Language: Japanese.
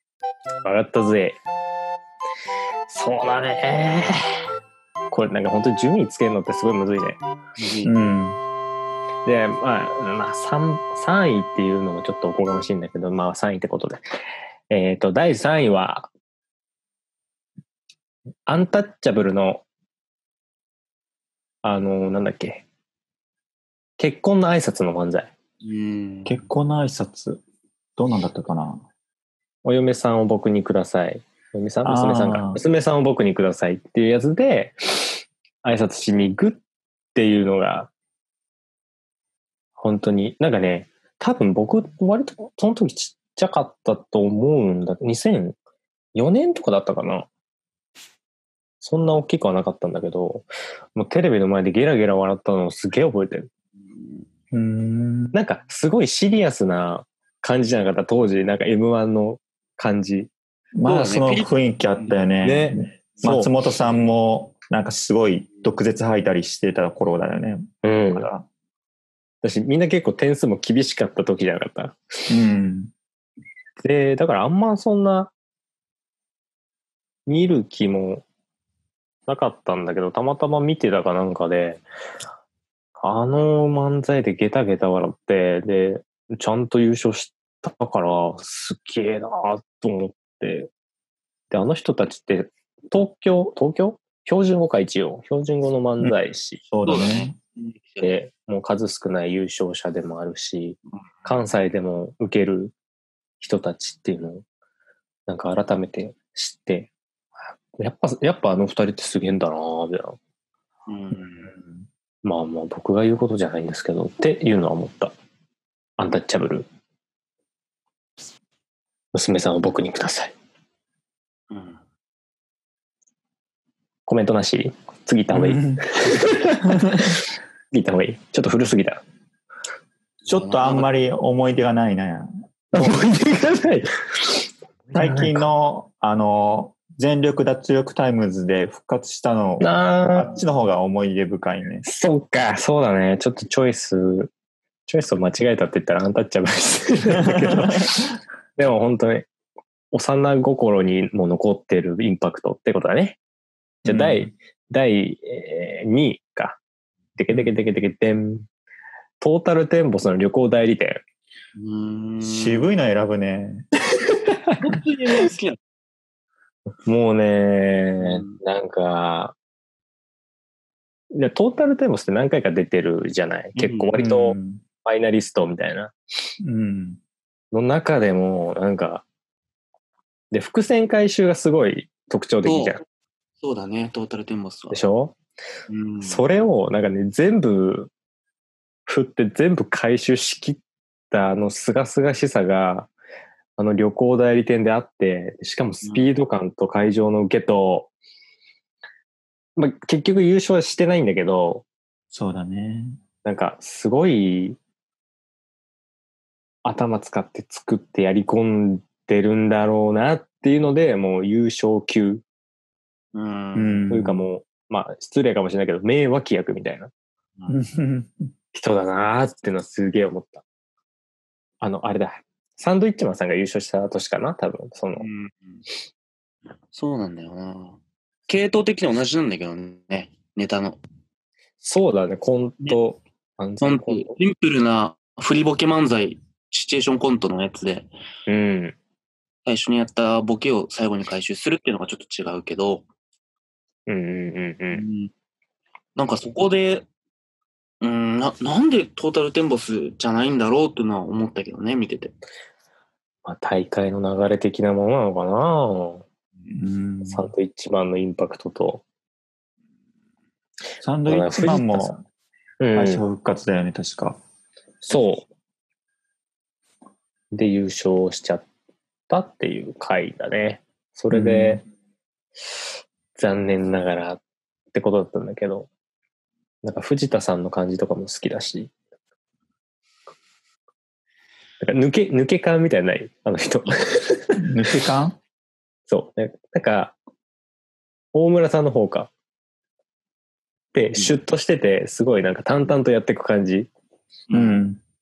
わかったぜ。そうだね。これなんか本当に順位つけるのってすごいむずいね。うんで、まあ、まあ、3, 三位っていうのもちょっとおこがましいんだけど、まあ3位ってことで。えっ、と、第3位は、アンタッチャブルの、あの、なんだっけ、結婚の挨拶の漫才。うん。結婚の挨拶どうなんだったかなお嫁さんを僕にください。お嫁さん娘さんあかー。娘さんを僕にくださいっていうやつで、挨拶しに行くっていうのが、本当に、なんかね、多分僕、割とその時ちっちゃかったと思うんだ。2004年とかだったかな。そんな大きくはなかったんだけど、もうテレビの前でゲラゲラ笑ったのをすげえ覚えてる。うーんなんかすごいシリアスな感じじゃなかった当時、なんか M1 の感じ。まあそそうだのね雰囲気あったよねね松本さんもなんかすごい毒舌吐いたりしてた頃だよねうんだか。ら私みんな結構点数も厳しかった時じゃなかった。うんで、だからあんまそんな、見る気もなかったんだけど、たまたま見てたかなんかで、あの漫才でゲタゲタ笑って、で、ちゃんと優勝したから、すっげえなと思って。で、あの人たちって、東京、東京標準語か一応。標準語の漫才師。そうだそうだねねで、もう数少ない優勝者でもあるし、関西でも受ける人たちっていうのを、なんか改めて知って、やっぱ、やっぱあの二人ってすげえんだなぁ、みたいな。うん。まあまあ僕が言うことじゃないんですけど、っていうのは思った。アンタッチャブル。娘さんを僕にください。うん。コメントなし次行った方がいい。うん次行った方がいい。ちょっと古すぎた。ちょっとあんまり思い出がないな覚えてください。最近のあの全力脱力タイムズで復活したのあなぁっちの方が思い出深いね。そうか、そうだね。ちょっとチョイス、チョイスを間違えたって言ったらアンタッチャブルしてるんだけど でも本当に、幼心にも残ってるインパクトってことだね。じゃあ第、うん第、え2位か。でけでけでけでけでん。トータルテンボスの旅行代理店。うん。渋いの選ぶね。本当に好きなのもうねうん、なんか、いやトータルテンボスって何回か出てるじゃない結構割とうんファイナリストみたいな。うん。の中でも、なんか、で、伏線回収がすごい特徴的じゃん。そうだね、トータルテンボスはで。しょ、うんそれを、なんかね、全部、振って全部回収しきったあの、すがすがしさが、あの旅行代理店であって、しかもスピード感と会場の受けと、まあ、結局優勝はしてないんだけど、そうだね。なんかすごい頭使って作ってやり込んでるんだろうなっていうのでもう優勝級うう。んん。というかもう、まあ失礼かもしれないけど名脇役みたいなうん。人だなーっていうのはすげえ思ったあのあれだサンドイッチマンさんが優勝した年かな多分そのうんそうなんだよな。系統的に同じなんだけどね、ネタの。そうだねコント漫ほ才んとコントシンプルな振りボケ漫才、シチュエーションコントのやつで、うん最初にやったボケを最後に回収するっていうのがちょっと違うけど、うんうんうんうんなんかそこで、うんな、なんでトータルテンボスじゃないんだろうっていうのは思ったけどね、見てて。まあ大会の流れ的なものなのかなうんサンドイッチマンのインパクトと、サンドイッチマン藤田もうん敗者復活だよね、確か。そう。で、優勝しちゃったっていう回だね。それで、残念ながらってことだったんだけど、なんか藤田さんの感じとかも好きだし、なんか抜け、抜け感みたいなのないあの人。 抜け感そう。ねなんか、大村さんの方か。で、シュッとしてて、すごいなんか淡々とやっていく感じ。うん。